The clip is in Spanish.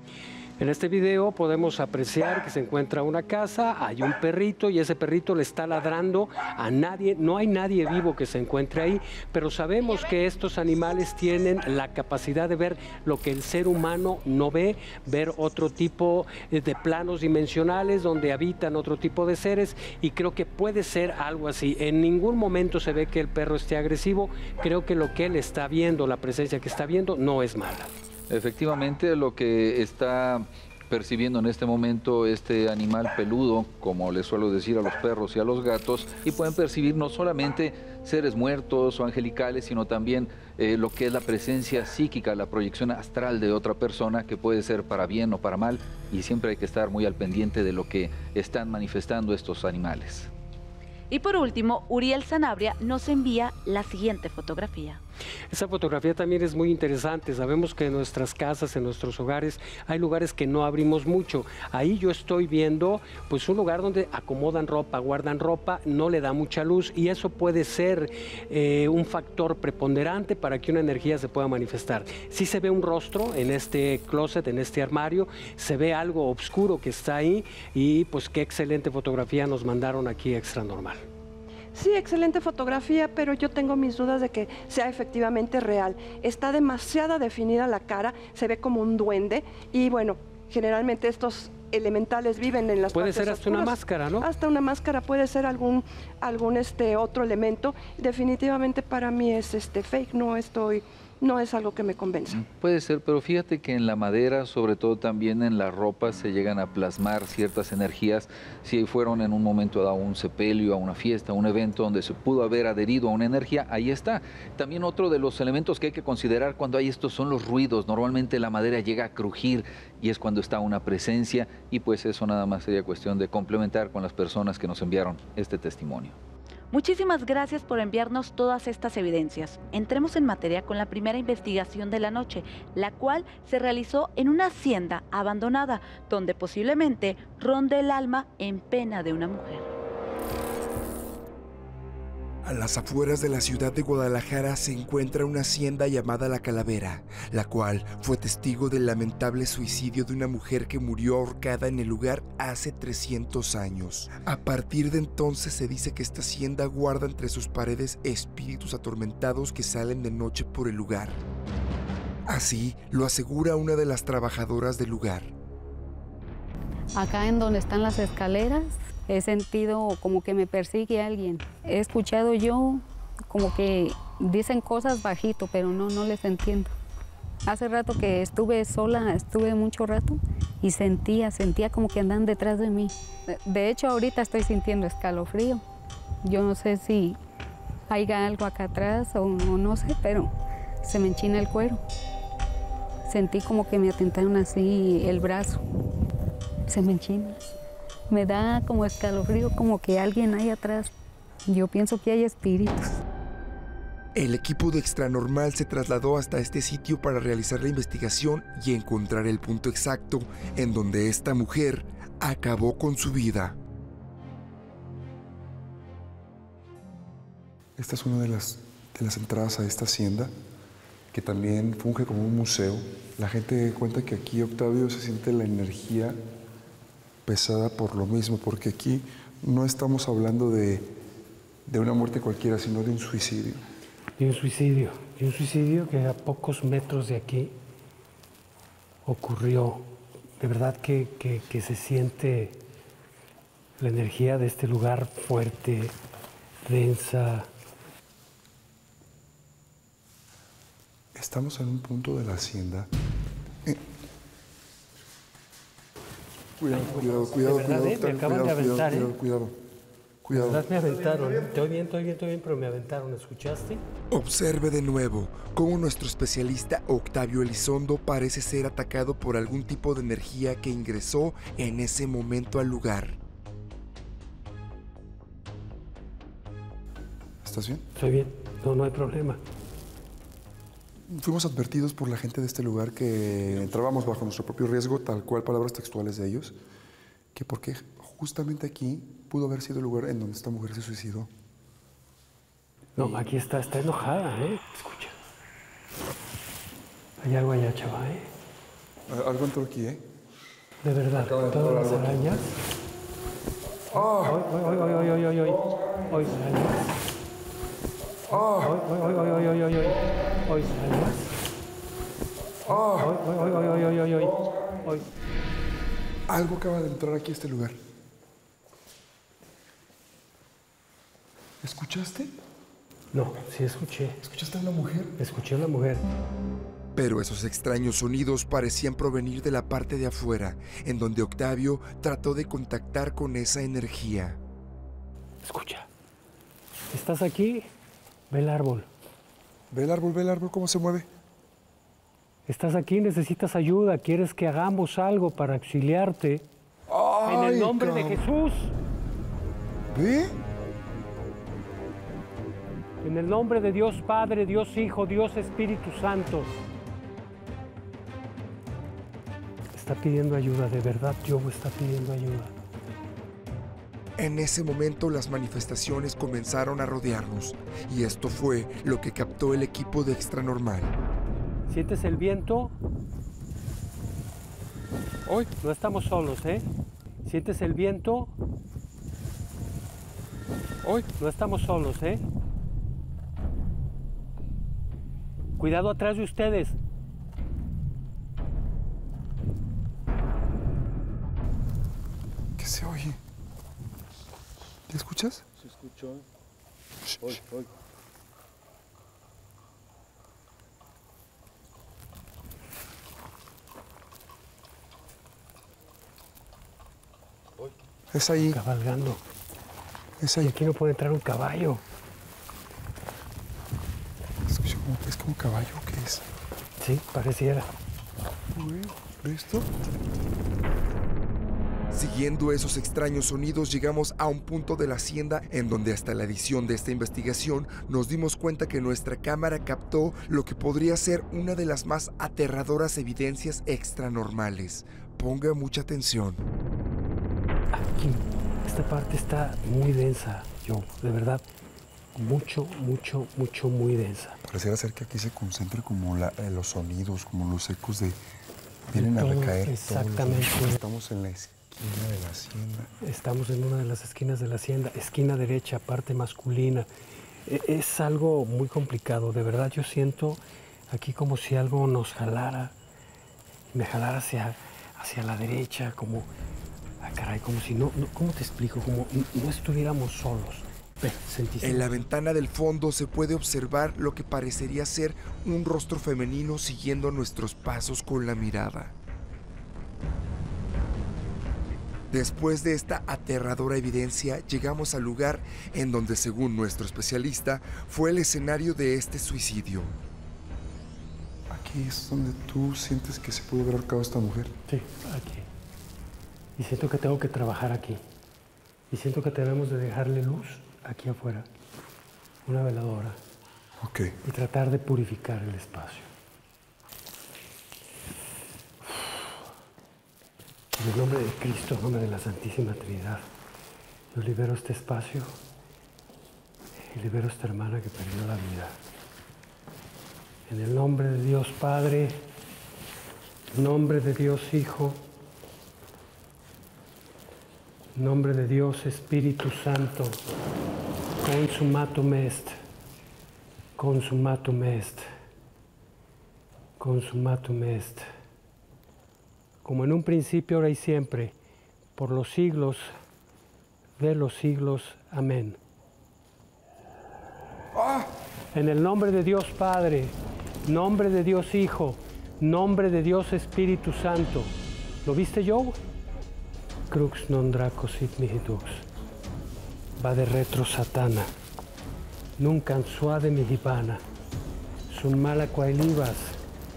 En este video podemos apreciar que se encuentra una casa, hay un perrito y ese perrito le está ladrando a nadie, no hay nadie vivo que se encuentre ahí, pero sabemos que estos animales tienen la capacidad de ver lo que el ser humano no ve, ver otro tipo de planos dimensionales donde habitan otro tipo de seres y creo que puede ser algo así. En ningún momento se ve que el perro esté agresivo, creo que lo que él está viendo, la presencia que está viendo, no es mala. Efectivamente, lo que está percibiendo en este momento este animal peludo, como le suelo decir a los perros y a los gatos, y pueden percibir no solamente seres muertos o angelicales, sino también eh, lo que es la presencia psíquica, la proyección astral de otra persona, que puede ser para bien o para mal, y siempre hay que estar muy al pendiente de lo que están manifestando estos animales. Y por último, Uriel Sanabria nos envía la siguiente fotografía. Esa fotografía también es muy interesante. Sabemos que en nuestras casas, en nuestros hogares, hay lugares que no abrimos mucho. Ahí yo estoy viendo pues un lugar donde acomodan ropa, guardan ropa, no le da mucha luz y eso puede ser eh, un factor preponderante para que una energía se pueda manifestar. Si se ve un rostro en este closet, en este armario, se ve algo oscuro que está ahí y pues qué excelente fotografía nos mandaron aquí extra normal. Sí, excelente fotografía, pero yo tengo mis dudas de que sea efectivamente real. Está demasiado definida la cara, se ve como un duende y bueno, generalmente estos elementales viven en las puede ser hasta una máscara no hasta una máscara puede ser algún algún este otro elemento. Definitivamente para mí es este fake no estoy no es algo que me convenza. Mm, puede ser, pero fíjate que en la madera, sobre todo también en la ropa, se llegan a plasmar ciertas energías. Si fueron en un momento dado un sepelio, a una fiesta, a un evento donde se pudo haber adherido a una energía, ahí está. También otro de los elementos que hay que considerar cuando hay estos son los ruidos. Normalmente la madera llega a crujir y es cuando está una presencia y pues eso nada más sería cuestión de complementar con las personas que nos enviaron este testimonio. Muchísimas gracias por enviarnos todas estas evidencias. Entremos en materia con la primera investigación de la noche, la cual se realizó en una hacienda abandonada, donde posiblemente ronde el alma en pena de una mujer. A las afueras de la ciudad de Guadalajara se encuentra una hacienda llamada La Calavera, la cual fue testigo del lamentable suicidio de una mujer que murió ahorcada en el lugar hace 300 años. A partir de entonces se dice que esta hacienda guarda entre sus paredes espíritus atormentados que salen de noche por el lugar. Así lo asegura una de las trabajadoras del lugar. Acá en donde están las escaleras he sentido como que me persigue alguien. He escuchado yo como que dicen cosas bajito, pero no, no les entiendo. Hace rato que estuve sola, estuve mucho rato y sentía, sentía como que andan detrás de mí. De hecho, ahorita estoy sintiendo escalofrío. Yo no sé si haya algo acá atrás o, o no sé, pero se me enchina el cuero. Sentí como que me atentaron así el brazo. Se me enchina me da como escalofrío, como que alguien hay atrás. Yo pienso que hay espíritus. El equipo de Extranormal se trasladó hasta este sitio para realizar la investigación y encontrar el punto exacto en donde esta mujer acabó con su vida. Esta es una de las, de las entradas a esta hacienda, que también funge como un museo. La gente cuenta que aquí, Octavio, se siente la energía pesada por lo mismo, porque aquí no estamos hablando de, una muerte cualquiera, sino de un suicidio. De un suicidio, de un suicidio que a pocos metros de aquí ocurrió. De verdad que, que se siente la energía de este lugar fuerte, densa. Estamos en un punto de la hacienda Cuidado, cuidado, cuidado, cuidado. me acaban de aventar, cuidado, ¿eh? Cuidado, cuidado. ¿Verdad me aventaron? Estoy bien, estoy bien, estoy bien, pero me aventaron, ¿escuchaste? Observe de nuevo cómo nuestro especialista Octavio Elizondo parece ser atacado por algún tipo de energía que ingresó en ese momento al lugar. ¿Estás bien? Estoy bien, no, no hay problema. Fuimos advertidos por la gente de este lugar que entrábamos bajo nuestro propio riesgo, tal cual palabras textuales de ellos, que porque justamente aquí pudo haber sido el lugar en donde esta mujer se suicidó. No, aquí está, está enojada, ¿eh? Escucha. Hay algo allá, chava, ¿eh? Ah, Algo entró aquí, ¿eh? De verdad, todas las arañas. Hoy, hoy, hoy, hoy, hoy, hoy. Hoy, arañas. Hoy, hoy, hoy, hoy, hoy, hoy, hoy, hoy. Hoy, arañas. Hoy, hoy, hoy, hoy, hoy, hoy, hoy, hoy. Hoy. Algo acaba de entrar aquí a este lugar. ¿Escuchaste? No, sí escuché. ¿Escuchaste a una mujer? Escuché a una mujer. Pero esos extraños sonidos parecían provenir de la parte de afuera, en donde Octavio trató de contactar con esa energía. Escucha. ¿Estás aquí? Ve el árbol. Ve el árbol, ve el árbol, cómo se mueve. Estás aquí, necesitas ayuda, quieres que hagamos algo para auxiliarte. en el nombre de. Jesús. ¿Ve? En el nombre de Dios Padre, Dios Hijo, Dios Espíritu Santo. Está pidiendo ayuda, de verdad, Joe está pidiendo ayuda. En ese momento las manifestaciones comenzaron a rodearnos, y esto fue lo que captó el equipo de Extra Normal. ¿Sientes el viento? Hoy. No estamos solos, ¿eh? ¿Sientes el viento? Hoy. No estamos solos, ¿eh? Cuidado atrás de ustedes. ¿Qué se oye? ¿Qué escuchas? Se escuchó. Hoy, hoy. Es ahí. Cabalgando. Es Y ahí. aquí no puede entrar un caballo. Escucha como- Es como caballo, ¿qué es? Sí, pareciera. ¿Ves esto? Siguiendo esos extraños sonidos llegamos a un punto de la hacienda en donde hasta la edición de esta investigación nos dimos cuenta que nuestra cámara captó lo que podría ser una de las más aterradoras evidencias extranormales. Ponga mucha atención. Aquí, esta parte está muy densa, Joe, de verdad. Mucho, mucho, mucho, muy densa. Pareciera ser que aquí se concentra como la- eh, los sonidos, como los ecos de... Vienen a todo, recaer. todos los exactamente. Estamos en la esquina de la hacienda. Estamos en una de las esquinas de la hacienda, esquina derecha, parte masculina. E- Es algo muy complicado, de verdad yo siento aquí como si algo nos jalara, me jalara hacia, hacia la derecha, como, ah, caray, como si no, no- ¿cómo te explico? Como no estuviéramos solos. En la ventana del fondo se puede observar lo que parecería ser un rostro femenino siguiendo nuestros pasos con la mirada. Después de esta aterradora evidencia, llegamos al lugar en donde, según nuestro especialista, fue el escenario de este suicidio. Aquí es donde tú sientes que se pudo haber ahorcado esta mujer. Sí, aquí. Y siento que tengo que trabajar aquí. Y siento que tenemos de dejarle luz aquí afuera, una veladora. Ok. y tratar de purificar el espacio. En el nombre de Cristo, en nombre de la Santísima Trinidad, yo libero este espacio y libero esta hermana que perdió la vida. En el nombre de Dios Padre, nombre de Dios Hijo, nombre de Dios Espíritu Santo, consumatum est. Consumatum est. Consumatum est. Como en un principio, ahora y siempre, por los siglos de los siglos. Amén. En el nombre de Dios Padre, nombre de Dios Hijo, nombre de Dios Espíritu Santo. ¿Lo viste, Joe? Crux non dracosit mihidux. Va de retro satana. Nunca suade mi divana. Sun mala quaelivas,